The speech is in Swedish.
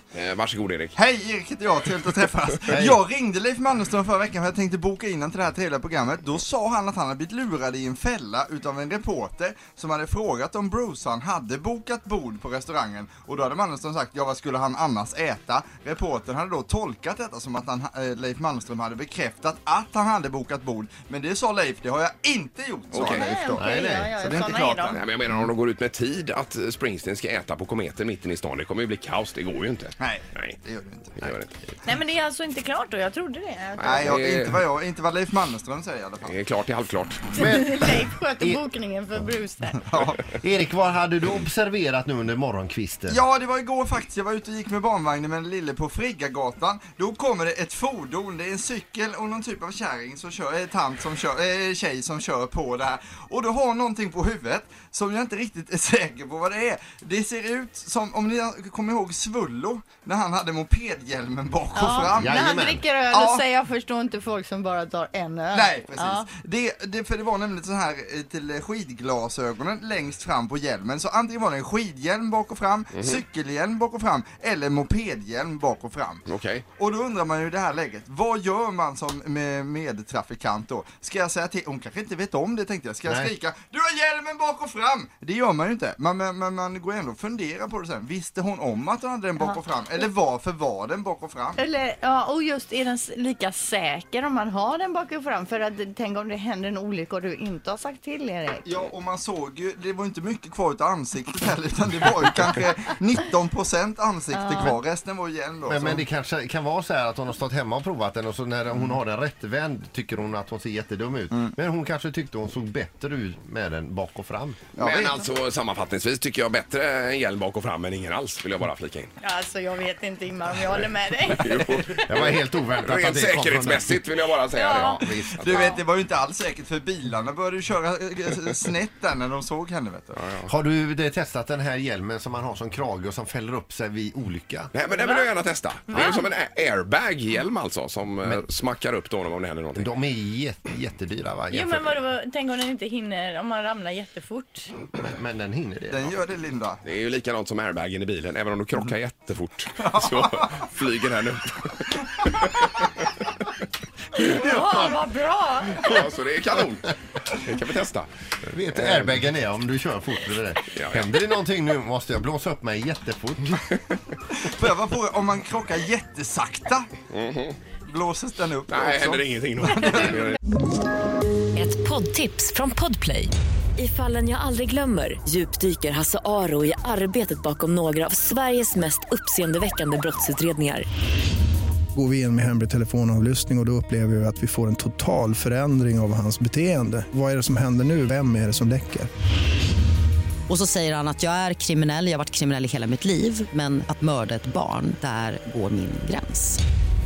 Eh, Varsågod Erik. Hej, Erik heter jag, trevligt att träffas. Hej. Jag ringde Leif Mannerström förra veckan för jag tänkte boka in honom till det här trevliga programmet. Då sa han att han hade blivit lurad i en fälla utav en reporter som hade frågat om Bruce han hade bokat bord på restaurangen. Och då hade Mannerström sagt, ja vad skulle han annars äta? Reportern hade då tolkat detta som att han, eh, Leif Mannerström hade bekräftat att han hade bokat bord. Men det sa Leif, det har jag inte gjort, sa Okej. Leif nej, då. okej, nej. ja, ja, Så det är inte såna klart de. än. Nej, men jag menar om de går ut med tid att Springsteen ska äta på kometen mitten i stan. Det kommer ju bli kaos. Det går ju inte. Nej, Nej. det gör det inte. Det gör det inte. Nej, men det är alltså inte klart då. Jag trodde det. Nej, jag, Det- inte, vad jag, inte vad Leif Mannerström säger i alla fall. Det är klart, det är halvklart. Leif sköter bokningen för Bruce där. Ja. Erik, vad hade du observerat nu under morgonkvisten? Ja, det var igår faktiskt. Jag var ute och gick med barnvagnen med en lille på Friggagatan. Då kommer det ett fordon, det är en cykel och någon typ av kärring som kör, eh, tant som kör, eh, tjej som kör på det här. Och då har någonting på huvudet som jag inte riktigt är säker på vad det är. Det ser ut som, om ni kommer ihåg Svullo, när han hade mopedhjälmen bak och Ja, fram. när han Jajamän. dricker öl Ja. och säger jag förstår inte folk som bara tar en öl. Nej, precis. Ja. Det, det, för det var nämligen så här eh, till eh, skidglasögonen längst fram på hjälmen. Så antingen var det en skidhjälm bak och fram, Mhm. cykelhjälm bak och fram eller mopedhjälm bak och fram. Okej. Och då undrar man ju i det här läget, vad gör man som med, medtrafikant då? Ska jag säga till, hon kanske inte vet om det tänkte jag, ska jag Nej. skrika Du har hjälmen bak och fram! Det gör man ju inte, man, man, man, man går ändå och funderar på det sen. Visste hon om att hon hade den bak och fram? Eller varför var den bak och fram? Eller, ja, och just är den s- lika säker om man har den bak och fram? För att tänk om det händer en olycka och du inte har sagt till Erik. Ja, och man såg ju, det var ju inte mycket kvar utav ansiktet heller, utan det var ju kanske 19% ansikte kvar, resten var ju hjälm då. Men, så- men det kanske kan vara så här att hon har stått hemma och provat den och så när hon har den rättvänd tycker hon att hon ser jättedum ut. Men hon kanske tyckte hon såg bättre ut med den bak och fram. Ja, men vet. alltså sammanfattningsvis tycker jag bättre en hjälm bak och fram än ingen alls vill jag bara flika in. Alltså jag vet inte Ingmar om jag håller med dig. Det var helt oväntat Rent att det kom från den. säkerhetsmässigt vill jag bara säga det. Ja. Ja, visst. Du vet, det var ju inte alls säkert för bilarna började ju köra eh, snett där när de såg henne vet du. Har du det, testat den här hjälmen som man har som krage och som fäller upp sig vid olycka? Nej, men det vill jag gärna testa. Det är som en a- airbag-hjälm alltså som eh, smackar upp då om det händer någonting. De är jätte, jättedyra va? Jo men vadå, tänk om den inte hinner, om man ramlar jättefort. men, men den hinner det. Den gör det Linda. Det är ju likadant som airbagen i bilen. Även om du krockar jättefort så flyger den upp. Ja, vad bra! Ja, så det är kanon. Det kan vi testa. Vet du airbagen är om du kör fort eller det. Ehm. Ja, ja. Händer det någonting nu måste jag blåsa upp mig jättefort. Får jag bara fråga, om man krockar jättesakta, Mhm. blåses den upp då Nej, också? händer ingenting då. Ett poddtips från Podplay. I fallen jag aldrig glömmer djupdyker Hasse Aro i arbetet bakom några av Sveriges mest uppseendeväckande brottsutredningar. Går vi in med hemlig telefonavlyssning och, och då upplever vi att vi får en total förändring av hans beteende. Vad är det som händer nu? Vem är det som läcker? Och så säger han att jag är kriminell, jag har varit kriminell i hela mitt liv men att mörda ett barn, där går min gräns.